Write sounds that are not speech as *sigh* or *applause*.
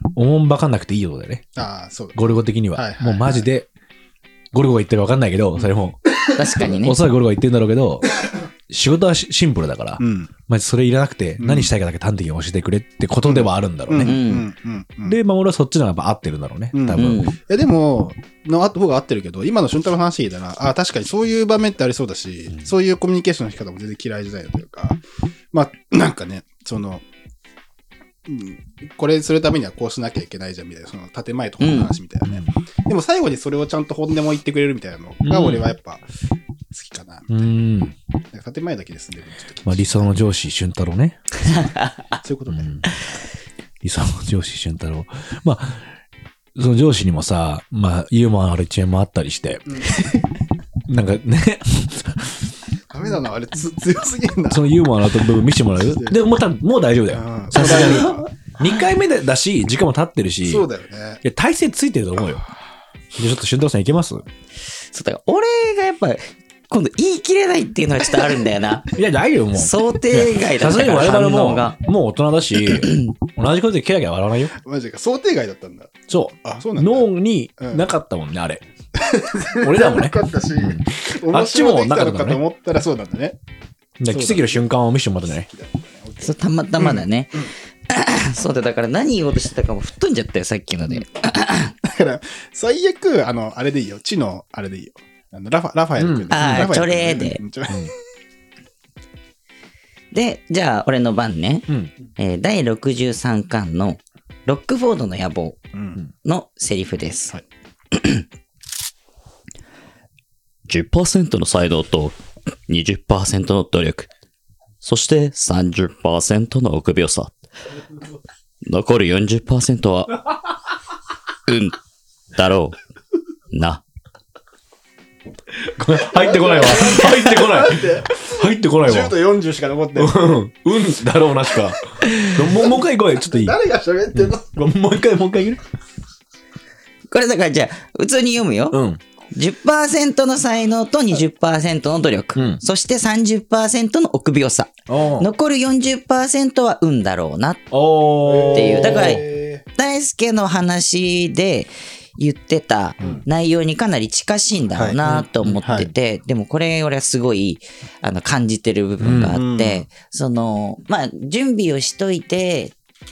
おもんばかんなくていいようだよね。ああ、そうだ。ゴルゴ的にはいは。いはもうマジで、ゴルゴが言ってるか分かんないけど、それも、確かにね *laughs* おそらくゴルゴが言ってるんだろうけど、仕事はしシンプルだから、うん。まジそれいらなくて、うん何したいかだけ端的に教えてくれってことではあるんだろううん。うね。ん。うんうんで、まあ俺はそっちの方がやっぱ合ってるんだろうね、うん多う分。んいやでも、のあった方が合ってるけど、今の俊太郎の話聞いたら、あ確かにそういう場面ってありそうだし、うんそういうコミュニケーションの仕方も全然嫌いじゃないというか、まあ、なんかね、その、うん、これするためにはこうしなきゃいけないじゃんみたいな、その建前とかの話みたいなね、でも最後にそれをちゃんと本音も言ってくれるみたいなのが、うん俺はやっぱ好きかな。うん。なんか建前だけで済んでるのちょっとまあ理想の上司、俊太郎ね。そういうことね。理想の上司、俊太郎。まあ、その上司にもさ、まあ、ユーモアある一面もあったりして、うんなんかね、ダメだな、あれつ強すぎるな。そのユーモアの部分見せてもらうでも、もう多分もう大丈夫だうよ。んさすがに2回目だし、時間も経ってるし、そうだよね。いや、体勢ついてると思うよ。でちょっと俊太郎さんいけますそうだから俺がやっぱ今度言い切れないっていうのはちょっとあるんだよないや、大丈夫もう。想定外ださっすがたにから我々反も応が、もう大人 *clears throat* だし、同じことでキラキラ笑わないよ。マジか、想定外だったんだ。そあ、そうう。なんだ。脳になかったもんね、あれ。俺らもね *laughs* な。かったし、ん面白いできたのかと思ったらそうなんだね。じゃあ奇跡の瞬間を見せてもらったね。そうたまたまだね、 *laughs* そうだだから何言おうとしてたかも吹っ飛んじゃったよさっきので、だから、最悪、あの、あれでいいよ。地の、あれでいいよ。あのラファ、ラファエル君うんあーラファエルチョレーで君うんちょでじゃあ俺の番ね、 *laughs* うん。えー第63巻の「ロックフォードの野望」うんのセリフです。 *coughs* はい10%の才能と20%の努力、そして30%の臆病さ。残る40%は、 *laughs* うん、だろう、な。ごめん入ってこないわ。入ってこない。入ってこない10わと。40しか残ってない。うん。うんだろうなしか。もうもう一回行こうよ。ちょっといい。誰が喋ってんのもう一回、もう一回行くこれだからじゃあ普通に読むよ。うん。 10%の才能と20%の努力、うんそして30%の臆病さおー残る40%は運だろうなおーっていうだからえ大輔の話で言ってた内容にかなり近しいんだろうなと思ってて、でもこれ俺はすごいあの感じてる部分があって、うんうんそのまあ準備をしといて